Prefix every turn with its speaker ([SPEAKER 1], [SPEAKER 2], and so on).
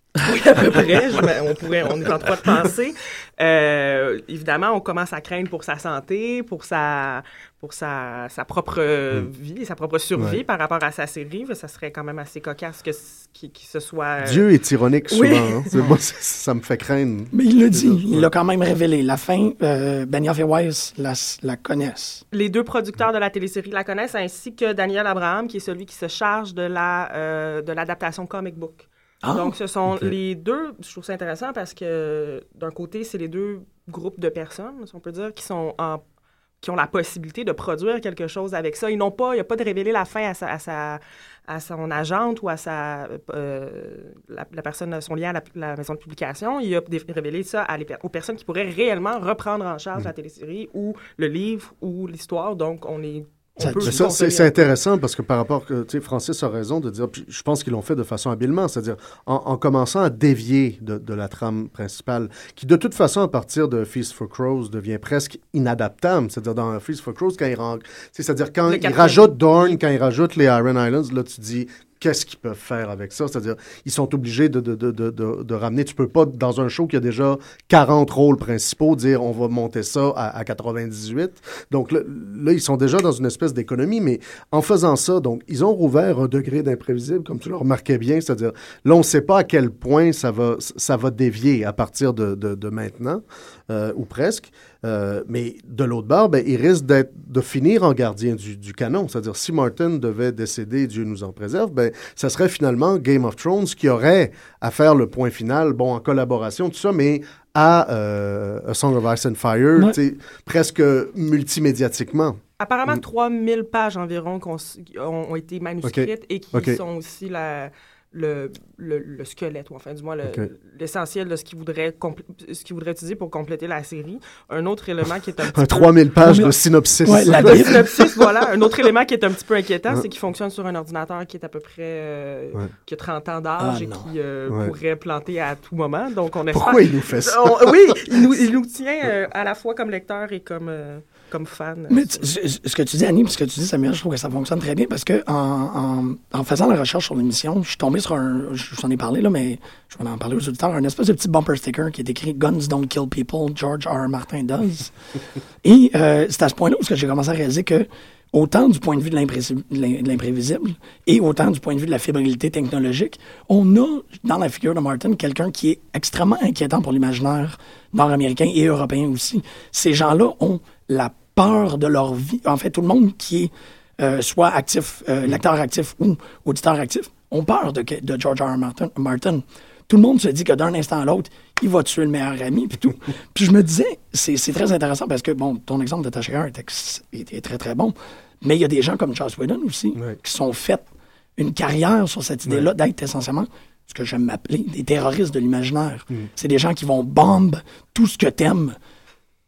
[SPEAKER 1] Oui, à peu près. Je on pourrait, on est en droit de penser. Euh, évidemment, on commence à craindre pour sa santé, pour sa, pour sa, sa propre euh, vie, sa propre survie
[SPEAKER 2] Ouais.
[SPEAKER 1] par rapport à sa série. Ça serait quand même assez cocasse que qu'il se soit. euh,
[SPEAKER 2] Dieu est ironique souvent.
[SPEAKER 1] oui.
[SPEAKER 2] hein. Moi, ça me fait craindre.
[SPEAKER 3] Mais il l'a dit, il l'a quand même révélé. La fin, euh, Benioff et Weiss la, la connaissent.
[SPEAKER 1] Les deux producteurs de la télésérie la connaissent, ainsi que Daniel Abraham, qui est celui qui se charge de la euh, de l'adaptation comic book.
[SPEAKER 3] Ah,
[SPEAKER 1] Donc, ce sont les deux, je trouve ça intéressant parce que d'un côté, c'est les deux groupes de personnes, si on peut dire, qui sont en qui ont la possibilité de produire quelque chose avec ça. Ils n'ont pas, il n'y a pas de révéler la fin à sa, à sa à son agente ou à sa euh, la, la, personne son lien à la, la, maison de publication, il a révélé ça à les, aux personnes qui pourraient réellement reprendre en charge mmh. la télésérie ou le livre ou l'histoire. Donc on est
[SPEAKER 2] c'est intéressant parce que par rapport, tu sais, Francis a raison de dire, je pense qu'ils l'ont fait de façon habilement, c'est-à-dire en, en, commençant à dévier de, de, la trame principale, qui de toute façon, à partir de Feast for Crows, devient presque inadaptable. C'est-à-dire dans Feast for Crows, quand il c'est-à-dire quand il rajoute Dorn, quand il rajoute les Iron Islands, là, tu dis, qu'est-ce qu'ils peuvent faire avec ça? C'est-à-dire, ils sont obligés de, de, de, de, ramener. Tu peux pas, dans un show qui a déjà 40 rôles principaux, dire on va monter ça à, à 98. Donc là, là, ils sont déjà dans une espèce d'économie, mais en faisant ça, donc, ils ont rouvert un degré d'imprévisible, comme tu le remarquais bien. C'est-à-dire, là, on ne sait pas à quel point ça va, ça va dévier à partir de, de maintenant, euh, ou presque. Euh, mais de l'autre bord, ben, il risque de finir en gardien du, du canon. C'est-à-dire, si Martin devait décéder, Dieu nous en préserve, ben, ça serait finalement Game of Thrones qui aurait à faire le point final, bon, en collaboration, tout ça, mais à euh, A Song of Ice and Fire, ouais. presque multimédiatiquement.
[SPEAKER 1] Apparemment, mm. 3000 pages environ ont, ont, été manuscrites okay. et qui okay. sont aussi la le, le, le, squelette, ou enfin du moins l'essentiel okay. de ce qu'il voudrait, ce qu voudrait utiliser pour compléter la série. Un autre élément qui est un petit
[SPEAKER 2] un
[SPEAKER 1] peu...
[SPEAKER 2] 3000 pages de synopsis.
[SPEAKER 1] Ouais, la de synopsis, voilà. Un autre élément qui est un petit peu inquiétant, c'est qu'il fonctionne sur un ordinateur qui est à peu près... Euh, ouais. qui a 30 ans d'âge ah, et non. qui euh, ouais. pourrait planter à tout moment. Donc on espère...
[SPEAKER 2] Pourquoi il nous fait ça?
[SPEAKER 1] On, oui, il nous, il nous tient euh, à la fois comme lecteur et comme euh, comme fan.
[SPEAKER 3] Mais ce que tu dis, Annie, puis ce que tu dis, Samuel, je trouve que ça fonctionne très bien parce que en, en, en faisant la recherche sur l'émission, je suis tombé sur un. Je vous en ai parlé, là, mais je vais en parler aux auditeurs. Un espèce de petit bumper sticker qui est écrit Guns don't kill people, George R. R. Martin does. Et euh, c'est à ce point-là où j'ai commencé à réaliser que autant du point de vue de l'imprévisible et autant du point de vue de la fébrilité technologique, on a dans la figure de Martin quelqu'un qui est extrêmement inquiétant pour l'imaginaire nord-américain et européen aussi. Ces gens-là ont la peur de leur vie. En fait, tout le monde qui est euh, soit actif, euh, lecteur actif ou auditeur actif, ont peur de, George R. Martin. Tout le monde se dit que d'un instant à l'autre, il va tuer le meilleur ami, puis tout. puis je me disais, c'est très intéressant parce que, bon, ton exemple de Tasha est, très, très bon, mais il y a des gens comme Charles Whedon aussi qui sont faits une carrière sur cette idée-là d'être essentiellement ce que j'aime m'appeler des terroristes de l'imaginaire. Mm. C'est des gens qui vont bomber tout ce que t'aimes